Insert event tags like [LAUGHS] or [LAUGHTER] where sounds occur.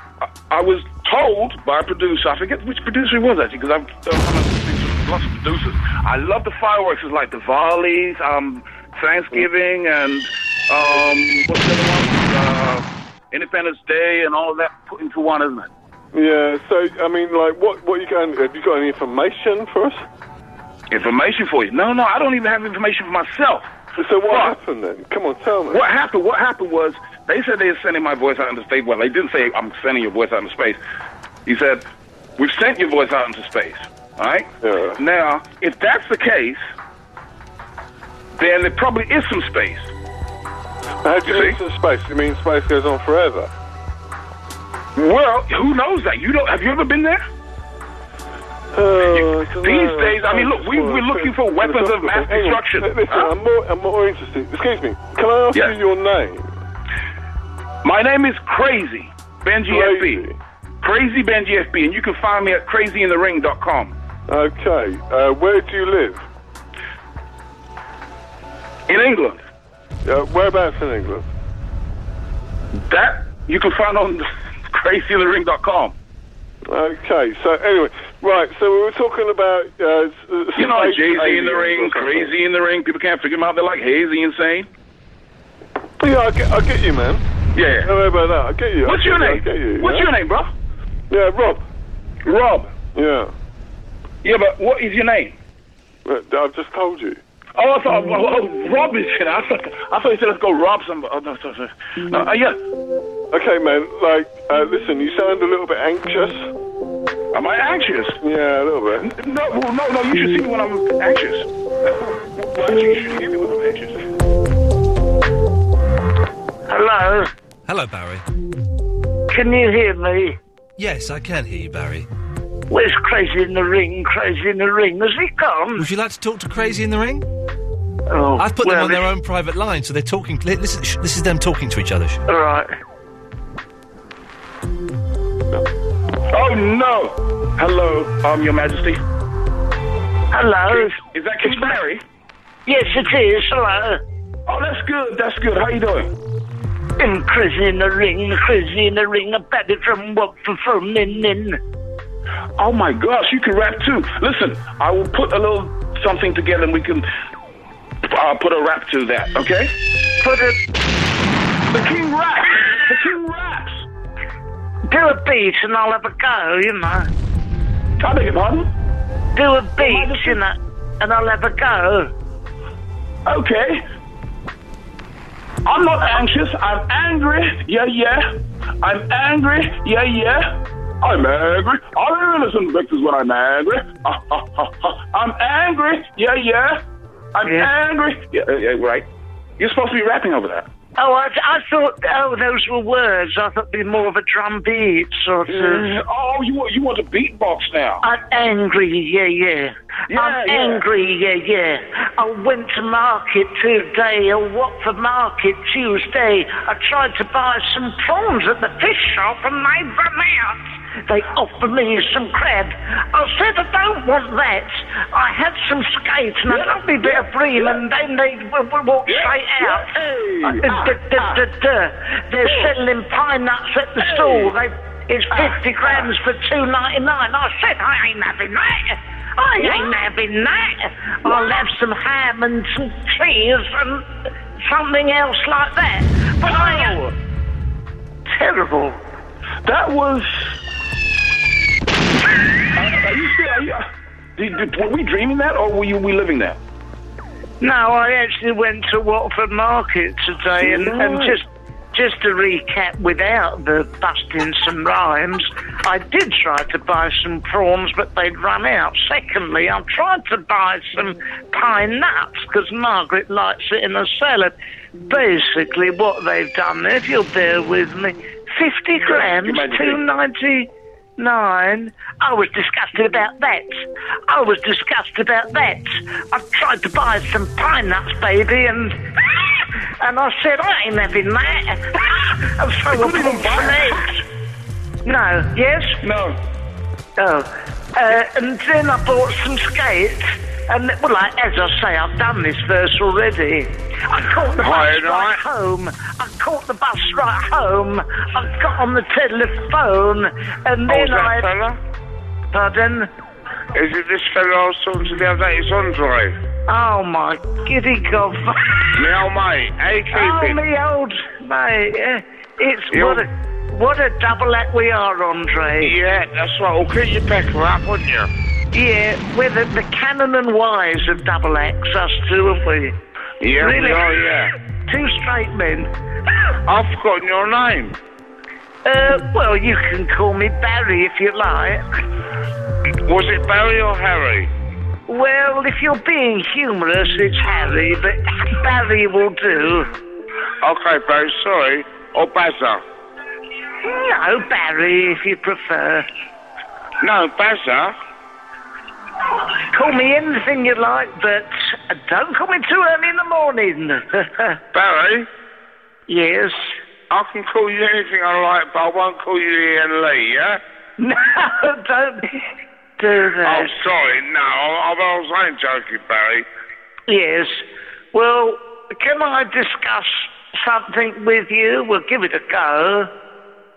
I- I was told by a producer, I forget which producer it was actually, because I'm, uh, I'm listening to lots of producers. I love the fireworks. It's like the Valleys, um, Thanksgiving, and um, what's the other one? Uh, Independence Day, and all of that put into one, isn't it? Yeah. So, I mean, like, what what you going? Have you got any information for us? Information for you? No, no, I don't even have information for myself. So what happened then? Come on, tell me. What happened? What happened was they said they were sending my voice out into space. Well, they didn't say I'm sending your voice out into space. He said we've sent your voice out into space. All right. Yeah. Now, if that's the case, then there probably is some space. How do you mean some space? You mean space goes on forever? Well, who knows that? You don't. Have you ever been there? Oh, I don't These know. days, I mean, look, we, we're looking for weapons of mass Hang on. destruction. Listen, Huh? I'm more, I'm more interested. Excuse me. Can I ask Yes. you your name? My name is Crazy Benji FB. Crazy Benji FB, and you can find me at crazyinthering.com. Okay. Uh, where do you live? In England. Uh, whereabouts in England? That you can find on [LAUGHS] crazyinthering.com. Okay. So anyway, right. So we were talking about uh, s- uh, You space know, like Jay-Z in aliens the ring, or something. Crazy in the ring. People can't figure them out. They're like hazy, insane. Yeah, I get, I get you, man. Yeah. Don't worry about that. I get you. I What's get your you, I name? get you, What's yeah? your name, bro? Yeah, Rob. Rob. Yeah. Yeah, but what is your name? Uh, I've just told you. Oh, I thought oh, oh, Rob is shit. I thought I thought you said let's go rob some. Oh, no, sorry, sorry. No, uh, yeah. Okay, man. Like, uh, listen, you sound a little bit anxious. Am I anxious? Yeah, a little bit. No, well, no, no. You should see me when I'm anxious. Well, actually, you should hear me when I'm anxious. Hello. Hello, Barry. Can you hear me? Yes, I can hear you, Barry. Where's Crazy in the Ring? Crazy in the Ring. Has he come? Would you like to talk to Crazy in the Ring? Oh, I've put well, them on their this- own private line, so they're talking. li- Listen, sh- this is them talking to each other. Sh- All right. Oh no! Hello, um, Your Majesty. Hello. Is that King Barry? Yes, it is. Hello. Oh, that's good. That's good. How you doing? In Crazy in the Ring, Crazy in the Ring, a baby from Watford from in in. Oh my gosh, you can rap too. Listen, I will put a little something together and we can uh, put a rap to that, okay? Put it. The King Rap! The King Raps! Do a beat and I'll have a go, you know. I beg your pardon? Do a er beat, you know, and I'll have a go. Okay. I'm not anxious. I'm angry. Yeah, yeah. I'm angry. Yeah, yeah. I'm angry. I really listen to Victor's when I'm angry. Ah, ah, ah, ah. I'm angry. Yeah, yeah. I'm angry. Yeah, yeah, right. You're supposed to be rapping over that. Oh, I, I thought, oh, those were words. I thought it'd be more of a drum beat sort of. Oh, you want you want a beatbox now? I'm angry, yeah, yeah. I'm yeah. angry, yeah, yeah. I went to market today, I walked for market Tuesday. I tried to buy some prawns at the fish shop and they run out. They offered me some crab. I said I don't want that. I had some skate and a lovely bit of bream and then they w- w- walked straight out. Uh, d- d- d- d- They're selling pine nuts at the store. They, it's 50 grams for two ninety nine. I said I ain't having that. I ain't having that. I'll have some ham and some cheese and something else like that. But I terrible. That was. [LAUGHS] Are you still? Are you, did, did- were we dreaming that, or were you we living that? No, I actually went to Watford Market today, and, and Right. just just to recap, without the busting some rhymes, I did try to buy some prawns, but they'd run out. Secondly, I tried to buy some pine nuts because Margaret likes it in a salad. Basically, what they've done, if you'll bear with me, fifty grams, imagine. two ninety nine. I was disgusted about that. I was disgusted about that. I tried to buy some pine nuts, baby, and and I said I ain't having that. [LAUGHS] I'm so upset. No. Yes. No. Oh. Uh, and then I bought some skates. And well, I, as I say, I've done this verse already. I caught the Hi, bus right home. I caught the bus right home. I got on the telephone, and Oh, then is that I. fella? Pardon? Is it this fellow I was talking to the other day? It's Andre. Oh my giddy god! [LAUGHS] Me old mate. How you oh keeping? me old mate, eh, it's You- what a what a double act we are, Andre. Yeah, that's right. Well, keep your pecker up, wouldn't you? Yeah, we're the, the canon and wise of double acts, us two, aren't we? Yeah, really? we are, yeah. Two straight men. I've forgotten your name. Uh, well, you can call me Barry if you like. Was it Barry or Harry? Well, if you're being humorous, it's Harry, but Barry will do. Okay, Barry, sorry. Or Bazza. No, Barry, if you prefer. No, Bazza. Call me anything you like, but uh, don't call me too early in the morning. [LAUGHS] Barry? Yes? I can call you anything I like, but I won't call you Ian Lee, yeah? no, [LAUGHS] don't do that. Oh, sorry, no, I, I was ain't joking, Barry. Yes. Well, can I discuss something with you? We'll give it a go.